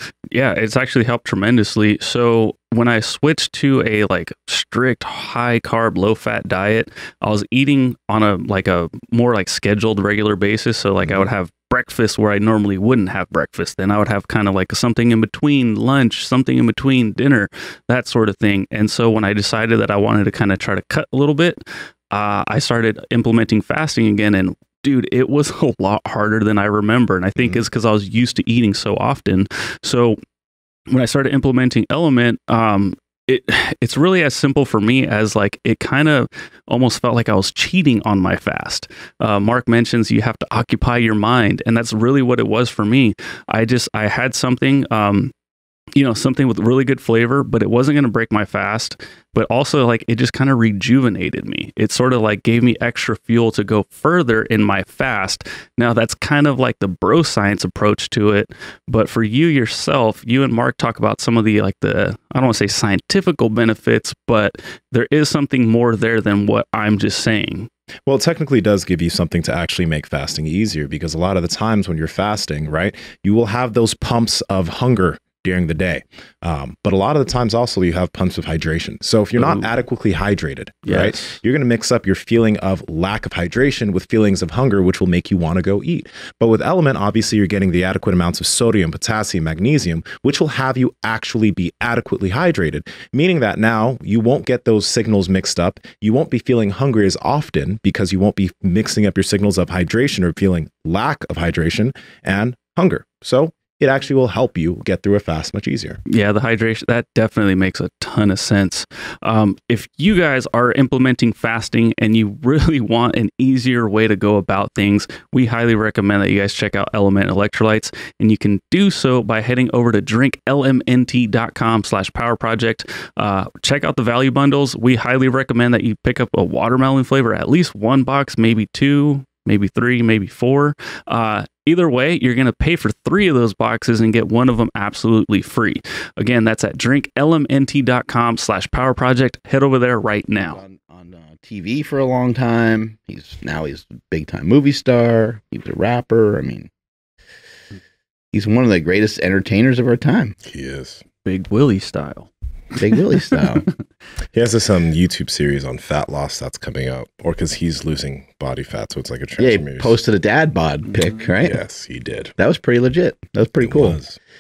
yeah, it's actually helped tremendously. So when I switched to a like strict high carb, low fat diet, I was eating on a like a more like scheduled regular basis. So like I would have breakfast where I normally wouldn't have breakfast. Then I would have kind of like something in between lunch, something in between dinner, that sort of thing. And so when I decided that I wanted to kind of try to cut a little bit, uh, I started implementing fasting again and dude it was a lot harder than i remember and i think Mhm. it's because i was used to eating so often so when I started implementing Element, um, it it's really as simple for me as like it kind of almost felt like I was cheating on my fast. Uh, Mark mentions you have to occupy your mind, and that's really what it was for me. I just I had something. Um, you know something with really good flavor but it wasn't going to break my fast. But also like it just kind of rejuvenated me. It sort of like gave me extra fuel to go further in my fast. Now that's kind of like the bro science approach to it. But for you yourself you and mark talk about some of the like the i don't want to say scientifical benefits but there is something more there than what i'm just saying. Well, it technically does give you something to actually make fasting easier because a lot of the times when you're fasting, right, you will have those pumps of hunger during the day. Um, but a lot of the times also you have pumps of hydration. So if you're not Ooh. adequately hydrated, right, you're going to mix up your feeling of lack of hydration with feelings of hunger, which will make you want to go eat. But with Element, obviously, you're getting the adequate amounts of sodium, potassium, magnesium, which will have you actually be adequately hydrated, meaning that now you won't get those signals mixed up. You won't be feeling hungry as often because you won't be mixing up your signals of hydration or feeling lack of hydration and hunger. So it actually will help you get through a fast much easier. Yeah, the hydration, that definitely makes a ton of sense. Um, if you guys are implementing fasting and you really want an easier way to go about things, we highly recommend that you guys check out Element Electrolytes. And you can do so by heading over to drinklmnt.com slash power project. Uh, check out the value bundles. We highly recommend that you pick up a watermelon flavor, at least one box, maybe two, maybe three, maybe four. Uh, either way, you're going to pay for three of those boxes and get one of them absolutely free. Again, that's at drinklmnt.com slash power project. Head over there right now. on, on uh, TV for a long time. He's now he's a big time movie star. He was a rapper. I mean, he's one of the greatest entertainers of our time. He is. Big Willie style. Big Willie style. He has this um, YouTube series on fat loss that's coming out, or because he's losing body fat, so it's like a yeah, he transformation. posted a dad bod pic, right? Yes, he did. That was pretty legit. That was pretty It cool. was.